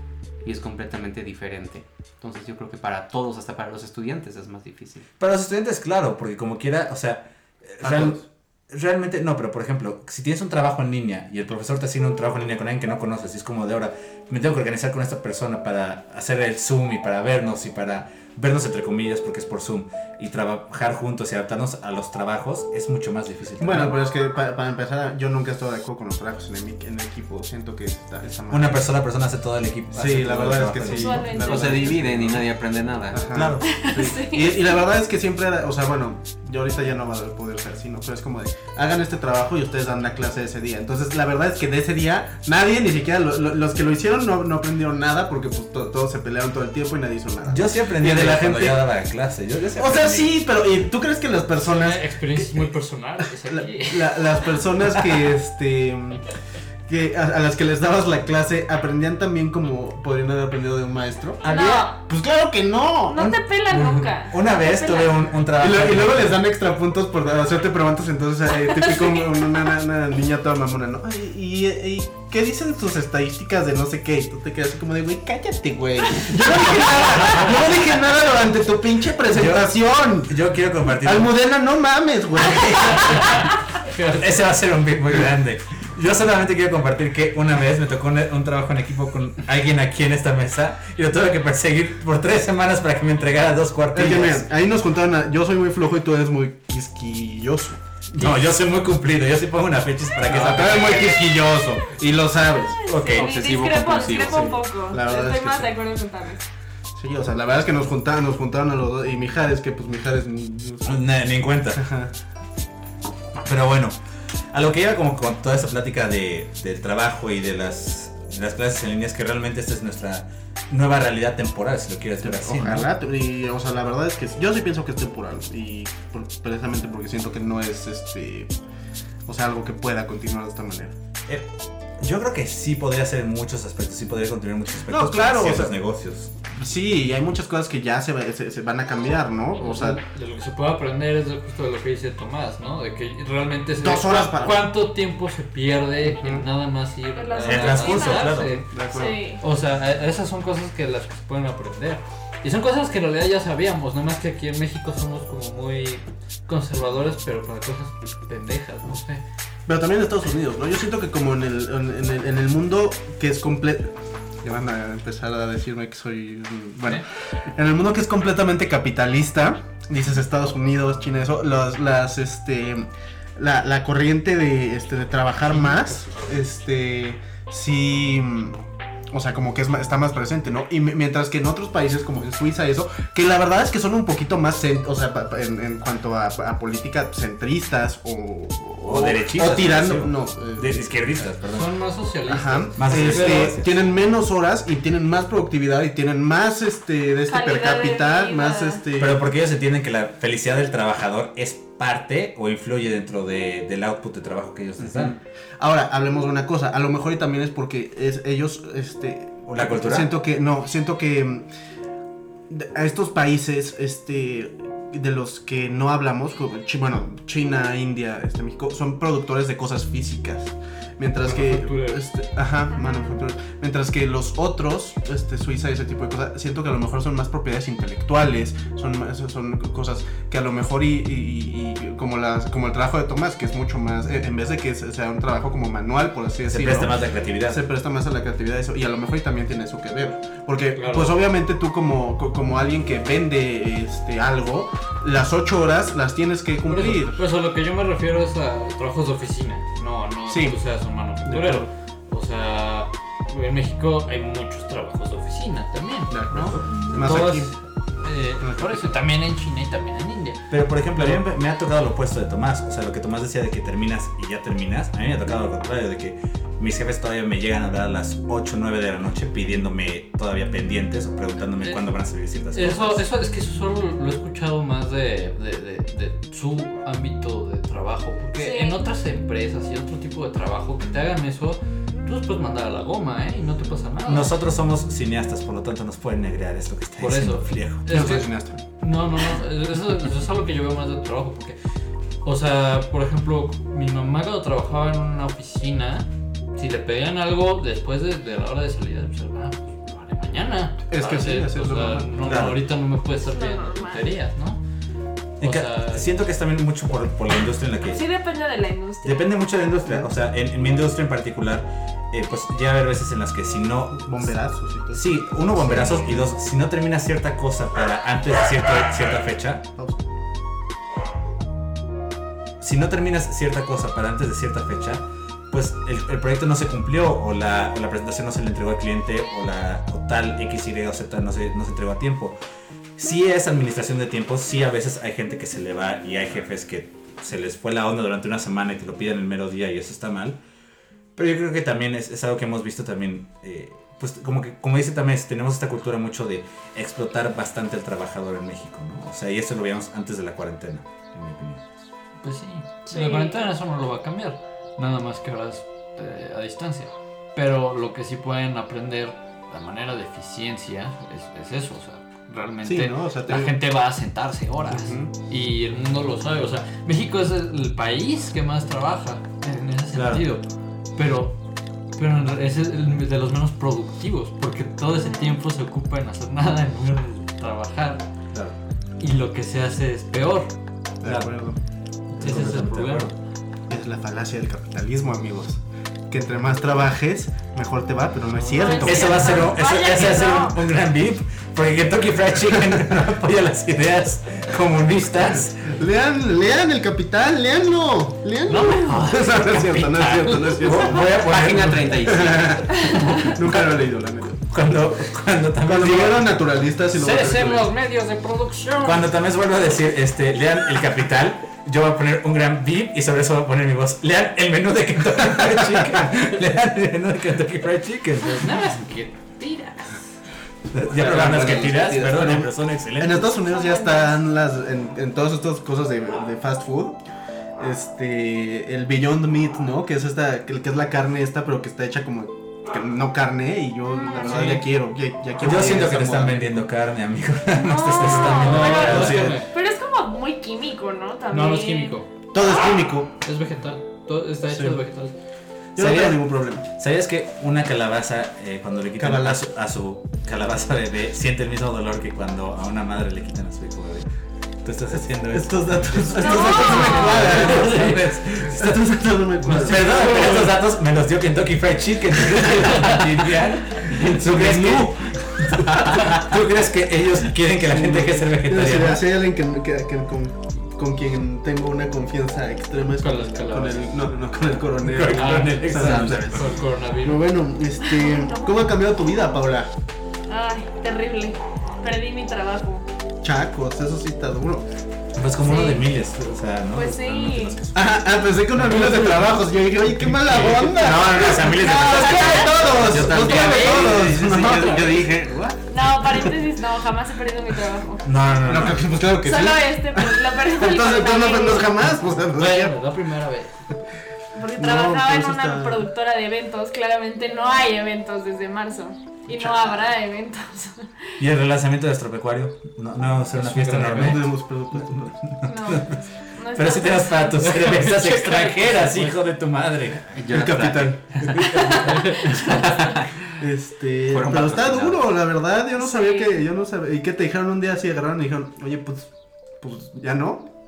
Y es completamente diferente. Entonces yo creo que para todos, hasta para los estudiantes, es más difícil. Para los estudiantes, claro, porque como quiera, o sea, real-. Realmente, no, pero por ejemplo, si tienes un trabajo en línea y el profesor te asigna un trabajo en línea con alguien que no conoces, y es como de ahora, me tengo que organizar con esta persona para hacer el Zoom y para vernos y para vernos entre comillas porque es por Zoom y trabajar juntos y adaptarnos a los trabajos es mucho más difícil. Bueno, también. pero es que pa- para empezar, yo nunca he estado de acuerdo con los trabajos en el, mi- en el equipo. Siento que está, está mal. una persona persona hace todo el equipo. Sí, la verdad es que sí. O se dividen y nadie aprende nada. Ajá. Claro. Sí. Y, y la verdad es que siempre era, o sea, bueno, yo ahorita ya no va a poder ser así, ¿no? Pero es como de, hagan este trabajo y ustedes dan la clase ese día. Entonces, la verdad es que de ese día, nadie, ni siquiera lo- lo- los que lo hicieron, no, no aprendieron nada porque pues to- todos se pelearon todo el tiempo y nadie hizo nada. Yo sí aprendí Y de la gente- ya daba clase. Yo, yo sí o sea, sí, pero ¿y ¿tú crees que las personas Son experiencias muy personales La- la- las personas que este que a, a las que les dabas la clase aprendían también como podrían haber aprendido de un maestro. No, Pues claro que no. no te pelan nunca. Una No vez tuve un, un Y, trabajo. lo- y luego les dan extra puntos por hacerte preguntas, entonces eh, típico una, una- una niña toda mamona, ¿no? Ay, y, y qué dicen tus estadísticas de no sé qué? Y tú te quedas así como de, güey, cállate, güey. Yo no dije nada, yo no dije nada durante tu pinche presentación. Yo quiero compartir. Almudena, no mames, güey. Ese va a ser un beat muy grande. Yo solamente quiero compartir que una vez me tocó un, un trabajo en equipo con alguien aquí en esta mesa y lo tuve que perseguir por tres semanas para que me entregara dos Es que cuartillas. miren, ahí nos contaron, a- yo soy muy flojo y tú eres muy quisquilloso. No, yo soy muy cumplido. Yo sí pongo una fecha para que No, tú eres muy quisquilloso y lo sabes. Ok. Sí, Obsesivo discrepo, compulsivo, discrepo sí. un poco. La verdad Estoy es que más sí. de acuerdo con Tavis. Sí, o sea, la verdad es que nos juntaron, nos juntaron a los dos y Mijares, que pues Mijares... Ni, ni en cuenta. Ajá. Pero bueno, a lo que iba como con toda esta plática de, del trabajo y de las, de las clases en línea es que realmente esta es nuestra nueva realidad temporal, si lo quieres ver así. ¿no? Ojalá, y, o sea, la verdad es que yo sí pienso que es temporal y por- precisamente porque siento que no es este, o sea, algo que pueda continuar de esta manera. Eh, yo creo que sí podría ser en muchos aspectos, sí podría contribuir en muchos aspectos No, claro, con o ciertos sea- negocios. Sí, y hay muchas cosas que ya se, se- se van a cambiar, ¿no? O sea, de lo que se puede aprender es justo de lo que dice Tomás, ¿no? De que realmente se Dos horas para- cuánto tiempo se pierde en Ujú. nada más ir En El transcurso, claro. de acuerdo. Sí. O sea, a- esas son cosas que las que se pueden aprender. Y son cosas que en realidad ya sabíamos, nada más que aquí en México somos como muy conservadores, pero para cosas pendejas, no sé. Pero también en Estados Unidos, ¿no? Yo siento que como en el, en, en el, en el mundo que es completo... Ya van a empezar a decirme que soy... Bueno, en el mundo que es completamente capitalista, dices Estados Unidos, China, eso, las, las este, la, la corriente de, este, de trabajar más, este, sí, o sea, como que es, está más presente, ¿no? Y mi- mientras que en otros países como en Suiza, eso, que la verdad es que son un poquito más, o sea, pa- pa- en, en cuanto a, a políticas centristas o, O derechistas, o tirando, no, eh, De izquierdistas, perdón. Son más socialistas. Ajá. Más este, tienen menos horas y tienen más productividad y tienen más este de este per Calidad cápita, más este Pero porque ellos entienden que la felicidad del trabajador es parte o influye dentro de- del output de trabajo que ellos les dan. Ahora, hablemos de una cosa, a lo mejor y también es porque es ellos este ¿O la cultura? Siento que no, siento que mm, a estos países este de los que no hablamos, bueno, China, India, este México, son productores de cosas físicas. Mientras que este, ajá. Mientras que los otros, este Suiza y ese tipo de cosas, siento que a lo mejor son más propiedades intelectuales, son son cosas que a lo mejor y, y- y como las como el trabajo de Tomás, que es mucho más eh, en vez de que sea un trabajo como manual, por así Se decirlo presta más la creatividad. se presta más a la creatividad eso y a lo mejor y también tiene eso que ver porque Claro. pues obviamente tú como, co- como alguien que vende este algo las ocho horas las tienes que cumplir eso, por eso lo que yo me refiero es a trabajos de oficina. No, no Sí. tú seas un manufacturero. O sea, en México hay muchos trabajos de oficina también, ¿no? Más Todas, aquí. eh, por eso también en China y también en India. Pero por ejemplo, a mí me- me ha tocado lo opuesto de Tomás. O sea, lo que Tomás decía de que terminas y ya terminas. A mí me ha tocado lo contrario, de que mis jefes todavía me llegan a dar a las 8 o 9 de la noche pidiéndome todavía pendientes o preguntándome Eh, cuándo van a salir ciertas Eso, cosas. eso es que eso solo lo he escuchado más de, de, de- de su ámbito de trabajo. Porque Sí. en otras empresas y otro tipo de trabajo que te hagan eso, tú los puedes mandar a la goma, ¿eh? Y no te pasa nada. Nosotros somos cineastas, por lo tanto nos pueden negrear esto que está Por diciendo eso. Fliego. Yo Es no soy cineasta. No, no, no. Eso, eso es algo que yo veo más del trabajo. Porque, o sea, por ejemplo, mi mamá cuando trabajaba en una oficina, si le pedían algo después de, de la hora de salida, pues, ah, pues lo haré mañana. Es que sí, lo sea, normal. no, Claro. ahorita no me puedes estar pidiendo tonterías, ¿no? O sea, siento que es también mucho por, por la industria en la que... Sí depende de la industria. Depende mucho de la industria. O sea, en, en mi industria en particular, eh, pues llega a haber veces en las que si no... Bomberazos y todo. Sí, uno, bomberazos y dos, si no termina cierta cosa para antes de cierta, cierta fecha, Pausa. si no terminas cierta cosa para antes de cierta fecha, pues el, el proyecto no se cumplió o la, o la presentación no se le entregó al cliente o, la, o tal X, Y o Z no se, no se entregó a tiempo. Sí es administración de tiempo, sí a veces hay gente que se le va y hay jefes que se les fue la onda durante una semana y te lo piden el mero día y eso está mal. Pero yo creo que también es, es algo que hemos visto también, eh, pues como que como dice también, tenemos esta cultura mucho de explotar bastante al trabajador en México, ¿no? O sea, y eso lo veíamos antes de la cuarentena, en mi opinión. Pues sí. Sí. La cuarentena eso no lo va a cambiar. Nada más que ahora es eh, a distancia. Pero lo que sí pueden aprender de manera de eficiencia es, es eso. O sea, realmente Sí, ¿no? O sea, la digo- gente va a sentarse horas. Ujú. Y el mundo lo sabe. O sea, México es el, país que más trabaja en ese Claro. sentido. Pero, pero es el de los menos productivos. Porque todo ese tiempo se ocupa en hacer nada en lugar de trabajar. Claro. Y lo que se hace es peor. De acuerdo. Ese es el problema. Es la falacia del capitalismo, amigos. Que entre más trabajes, mejor te va, pero no es cierto. No es Eso va a ser un, eso, ese va a ser no. un, un gran beep, porque Kentucky Fried Chicken no apoya las ideas comunistas. Lean, lean el capital, leanlo, leanlo. No jodas, no, es cierto, no es cierto, no es cierto. Voy a poner- Página 35. Nunca lo he leído, la neta. Cuando, cuando también Cuando llegaron naturalistas y lo los medios de producción. cuando también vuelvo a decir, este, lean el capital, yo voy a poner un gran beep y sobre eso voy a poner mi voz. Lean el menú de Kentucky Fried Chicken. Lean el menú de Kentucky Fried Chicken. Nada más que tiras. Ya probaron las que tiras, perdón, pero- son excelentes. En Estados Unidos ya están las en, en todas estas cosas de, de fast food. Este, el Beyond Meat, ¿no? Que es esta, que, es la carne esta, pero que está hecha como no carne y yo la verdad Sí. ya quiero, ya, ya quiero. Yo siento que te están vendiendo carne, amigo. Más te No, están vendiendo bueno, carne. no, Sí. no, no. Pero es como muy químico, ¿no? También. No, no es químico. Todo es químico. Es vegetal. Todo está hecho Sí. de vegetal. Yo no tengo ningún problema. ¿Sabías que una calabaza, eh, cuando le quitan a su, a su calabaza bebé, siente el mismo dolor que cuando a una madre le quitan a su hijo bebé? Tú estás haciendo esto. Estos datos, estos No. datos no me cuadran. Estos datos no me cuadran. Perdón, pero estos datos me los dio Kentucky Fried Chicken. ¿Tú crees, que, ¿Tú crees que ellos quieren que la gente deje de ser vegetariana? Si hay alguien que, que- que con, con quien tengo una confianza extrema es Con con, las con el, no, no, con el coronel. Con el coronel, Ah. ¿sabes? Por Pero coronavirus. bueno, este, ¿cómo ha cambiado tu vida, Paula? Ay, terrible. Perdí mi trabajo. Chacos, eso sí está duro. Pues como Sí. uno de miles, o sea, ¿no? Pues sí. Ah, ah, pensé que unos miles de trabajos. Yo dije, oye, qué mala onda. No, no, no, o sea, miles de No, los quiere todos. Yo también. Sí, sí, todos. sí, yo, yo dije, ¿what? No, paréntesis, no, jamás he perdido mi trabajo. No, no, no. No, no. pues claro que sí. Solo este, pero lo perdí Entonces tú no coronavirus. aprendes jamás. Pues, Bueno, la primera vez. Porque No, trabajaba en pues una está- productora de eventos. Claramente no hay eventos desde marzo. Y no habrá eventos. ¿Y el relanzamiento de Astropecuario? No, no va a ser una Es fiesta enorme. tenemos presupuesto. No. no Pero está si tienes para tus cervezas extranjeras, hijo de tu madre. Yo El capitán. Este, Fueron pero está duro, la verdad. Yo no Sí. sabía que, yo no sabía. Y que te dijeron un día así, agarraron y dijeron, oye, pues, pues, ya no.